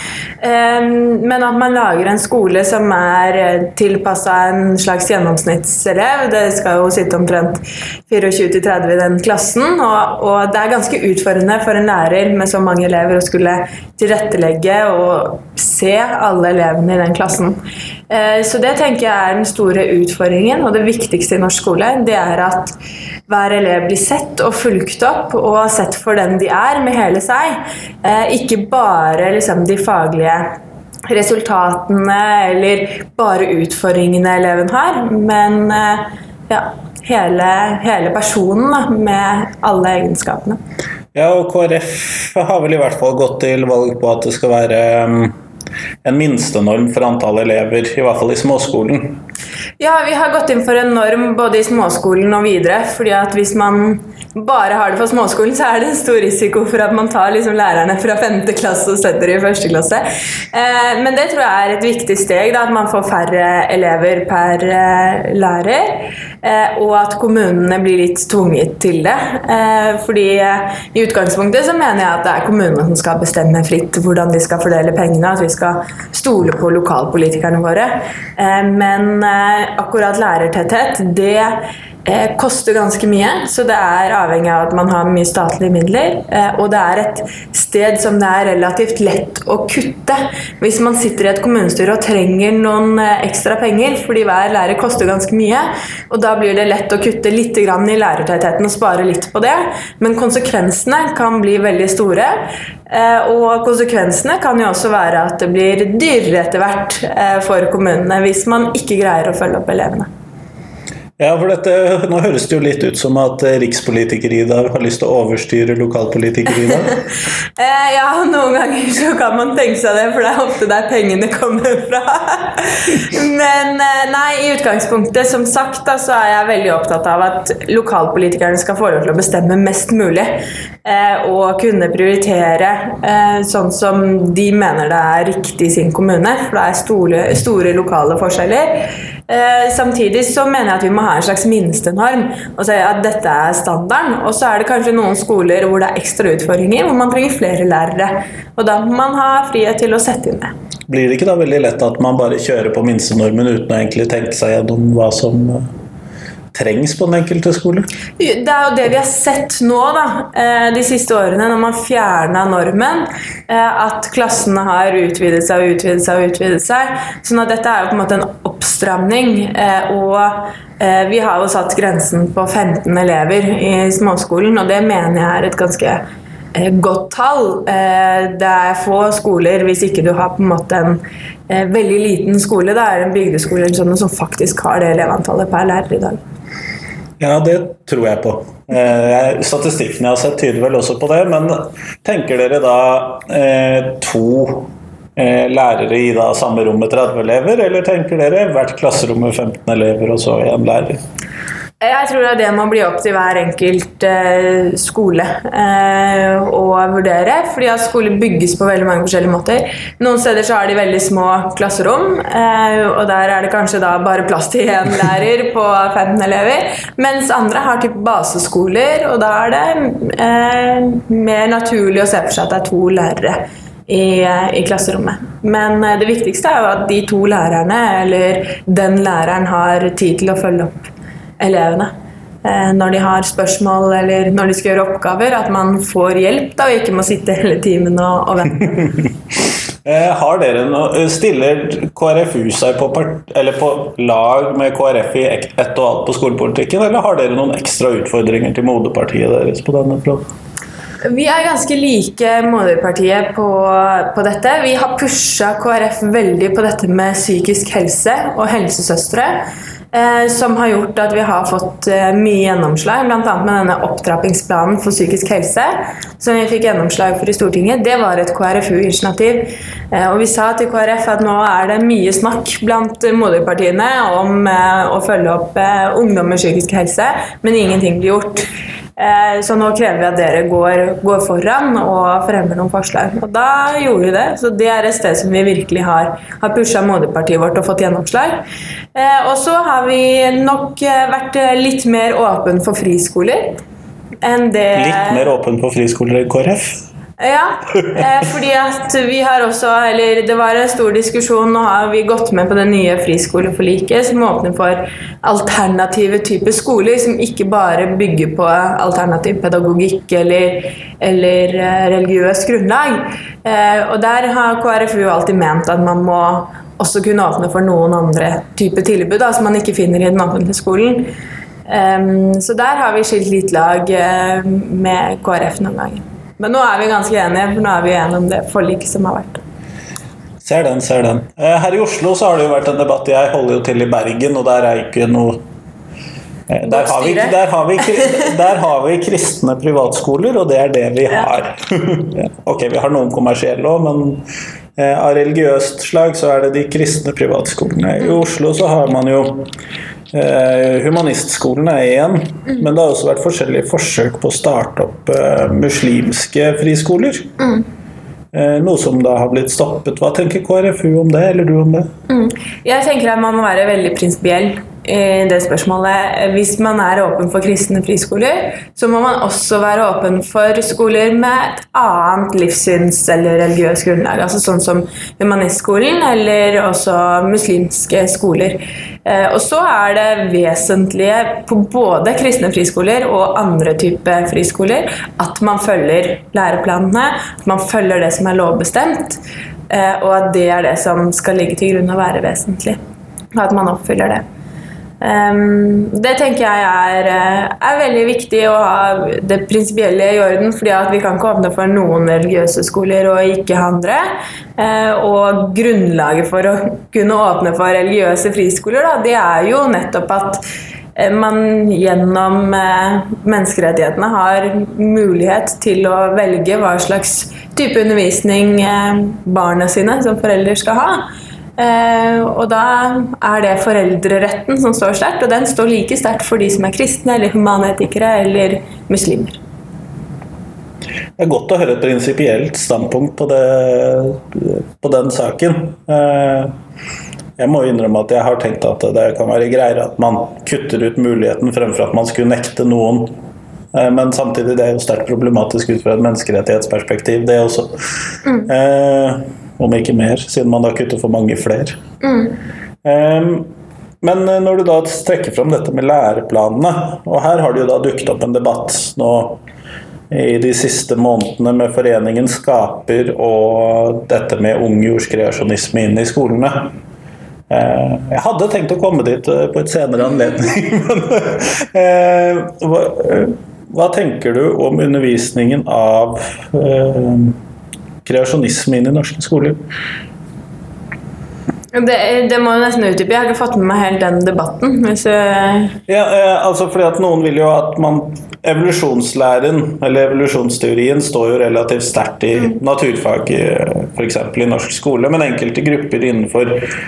Men at man lager en skole som er eh, tilpassa en slags gjennomsnittselev. Det skal jo sitte omtrent 24-30 i den klassen, og, og det er ganske utfordrende for en lærer med så mange elever å skulle tilrettelegge og se alle elevene i den klassen. Eh, så det tenker jeg er den store utfordringen, og det viktigste i norsk skole. Det er at hver elev blir sett og fulgt opp og sett for den de er, med hele seg. Eh, ikke bare liksom, de faglige resultatene eller bare utfordringene eleven har, men eh, ja, hele, hele personen med alle egenskapene. Ja, og KrF har vel i hvert fall gått til valg på at det skal være um en minstenorm for antall elever, i hvert fall i småskolen? Ja, vi har gått inn for en norm både i småskolen og videre. fordi at hvis man bare har det for småskolen, så er det en stor risiko for at man tar liksom lærerne fra femte klasse og setter dem i første klasse. Eh, men det tror jeg er et viktig steg, da, at man får færre elever per eh, lærer. Eh, og at kommunene blir litt tvunget til det. Eh, fordi eh, i utgangspunktet så mener jeg at det er kommunene som skal bestemme fritt hvordan de skal fordele pengene. At vi skal stole på lokalpolitikerne våre. Men akkurat lærertetthet, det eh, koster ganske mye, så det er avhengig av at man har mye statlige midler. Eh, og det er et sted som det er relativt lett å kutte. Hvis man sitter i et kommunestyre og trenger noen eh, ekstra penger, fordi hver lærer koster ganske mye, og da blir det lett å kutte litt i lærertettheten og spare litt på det, men konsekvensene kan bli veldig store. Og konsekvensene kan jo også være at det blir dyrere etter hvert for kommunene hvis man ikke greier å følge opp elevene. Ja, for dette, Nå høres det jo litt ut som at rikspolitiker-Ida har lyst til å overstyre lokalpolitiker-Ida? dag. ja, noen ganger så kan man tenke seg det, for det er ofte der pengene kommer fra. Men eh, nei, i utgangspunktet, som sagt, da, så er jeg veldig opptatt av at lokalpolitikerne skal få lov til å bestemme mest mulig. Eh, og kunne prioritere eh, sånn som de mener det er riktig i sin kommune. For det er store, store lokale forskjeller. Eh, samtidig så mener jeg at vi må ha en slags minstenorm og si at dette er standarden. Og så er det kanskje noen skoler hvor det er ekstra utfordringer, hvor man trenger flere lærere. Og da må man ha frihet til å sette inn det. Blir det ikke da veldig lett at man bare kjører på minstenormen uten å egentlig tenke seg gjennom hva som trengs på den enkelte skole? Det er jo det vi har sett nå da, eh, de siste årene, når man fjerna normen. Eh, at klassene har utvidet seg og utvidet seg og utvidet seg. sånn at dette er jo på en måte en oppstramning. Eh, og vi har jo satt grensen på 15 elever i småskolen, og det mener jeg er et ganske godt tall. Det er få skoler, hvis ikke du har på en måte en veldig liten skole, det er en bygdeskole sånn, som faktisk har det elevantallet per lærer i dag. Ja, det tror jeg på. Eh, statistikken jeg har sett tyder vel også på det, men tenker dere da eh, to eh, lærere i da samme rom med 30 elever, eller tenker dere hvert klasserom med 15 elever og så én lærer? Jeg tror at det må bli opp til hver enkelt eh, skole eh, å vurdere. fordi at skoler bygges på veldig mange forskjellige måter. Noen steder så har de veldig små klasserom, eh, og der er det kanskje da bare plass til én lærer på 15 elever. Mens andre har typ baseskoler, og da er det eh, mer naturlig å se for seg at det er to lærere. I, eh, i, klasserommet. Men eh, det viktigste er jo at de to lærerne, eller den læreren, har tid til å følge opp elevene eh, når de har spørsmål eller når de skal gjøre oppgaver, at man får hjelp da, og ikke må sitte hele timen og, og vente. Eh, har dere noe, Stiller KrFU seg på, part, på, lag med KrF i ett og alt på skolepolitikken, eller har dere noen ekstra utfordringer til moderpartiet deres på denne fronten? Vi er ganske like moderpartiet på, på, dette. Vi har pusha KrF veldig på dette med psykisk helse og helsesøstre. Eh, som har gjort at vi har fått eh, mye gjennomslag, bl.a. med denne opptrappingsplanen for psykisk helse, som vi fikk gjennomslag for i Stortinget. Det var et KrFU-initiativ. Eh, og vi sa til KrF at nå er det mye snakk blant moderpartiene om å følge opp ungdom med psykisk helse, men ingenting blir gjort. Så nå krever vi at dere går, går, foran og fremmer noen forslag. Og da gjorde vi det. Så det er et sted som vi virkelig har, har pusha moderpartiet vårt og fått gjennomslag. Og så har vi nok eh, vært litt mer åpen for friskoler enn det Litt mer åpen for friskoler enn KrF? Ja, eh, fordi at vi har også Eller det var en stor diskusjon. Nå har vi gått med på det nye friskoleforliket som åpner for alternative typer skoler, som ikke bare bygger på alternativ pedagogikk eller, eller eh, religiøst grunnlag. Eh, og der har KrFU alltid ment at man må også kunne åpne for noen andre typer tilbud da, som man ikke finner i den offentlige skolen. Um, så der har vi skilt litt lag uh, med KrF noen ganger. Men nå er vi ganske enige, for nå er vi enige om det forliket som har vært. Ser den, ser den. Eh, her i Oslo så har det jo vært en debatt. Jeg holder jo til i Bergen, og der er ikke noe eh, der har, vi, der, har vi, der har, vi, kristne privatskoler, og det er det vi har. ok, vi har noen kommersielle òg, men av religiøst slag så er det de kristne privatskolene. I Oslo så har man jo Eh, humanistskolen er én, mm. men det har også vært forskjellige forsøk på å starte opp eh, muslimske friskoler. Mm. Eh, noe som da har blitt stoppet. Hva tenker KrFU om det, eller du om det? Mm. Jeg tenker at man må være veldig prinsipiell det spørsmålet. Hvis man er åpen for kristne friskoler, så må man også være åpen for skoler med et annet livssyns- eller religiøst grunnlag. Altså sånn som humanistskolen eller også muslimske skoler. Eh, og så er det vesentlige på både kristne friskoler og andre typer friskoler at man følger læreplanene, at man følger det som er lovbestemt, eh, og at det er det som skal ligge til grunn å være vesentlig. At man oppfyller det. Um, det tenker jeg er, eh, er, veldig viktig å ha det prinsipielle i orden. fordi vi kan ikke åpne for noen religiøse skoler og ikke andre. Uh, og grunnlaget for å kunne åpne for religiøse friskoler, da, det er jo nettopp at uh, man gjennom menneskerettighetene har mulighet til å velge hva slags type undervisning barna sine som foreldre skal ha. Eh, og da er det foreldreretten som står sterkt, og den står like sterkt for de som er kristne eller humanetikere eller muslimer. Det er godt å høre et prinsipielt standpunkt på, det, på, den saken. Eh, jeg må innrømme at jeg har tenkt at det kan være greiere at man kutter ut muligheten fremfor at man skulle nekte noen. Eh, men samtidig det er jo sterkt problematisk ut fra et menneskerettighetsperspektiv, det også. Mm. Eh, om ikke mer, siden man da kutter for mange flere. Mm. Um, men når du da trekker fram dette med læreplanene, og her har det jo da dukket opp en debatt nå i de siste månedene med Foreningen Skaper og dette med ung jordskreasjonisme inn i skolene. Eh, jeg hadde tenkt å komme dit eh, på et senere anledning, men eh, hva, hva tenker du om undervisningen av kreasjonisme inn i norske skoler? Det, det, må jo nesten utdype. Jeg har ikke fått med meg helt den debatten. Ja, altså fordi at Noen vil jo at man Evolusjonslæren, eller evolusjonsteorien, står jo relativt sterkt i mm. naturfag, f.eks. i norsk skole, men enkelte grupper innenfor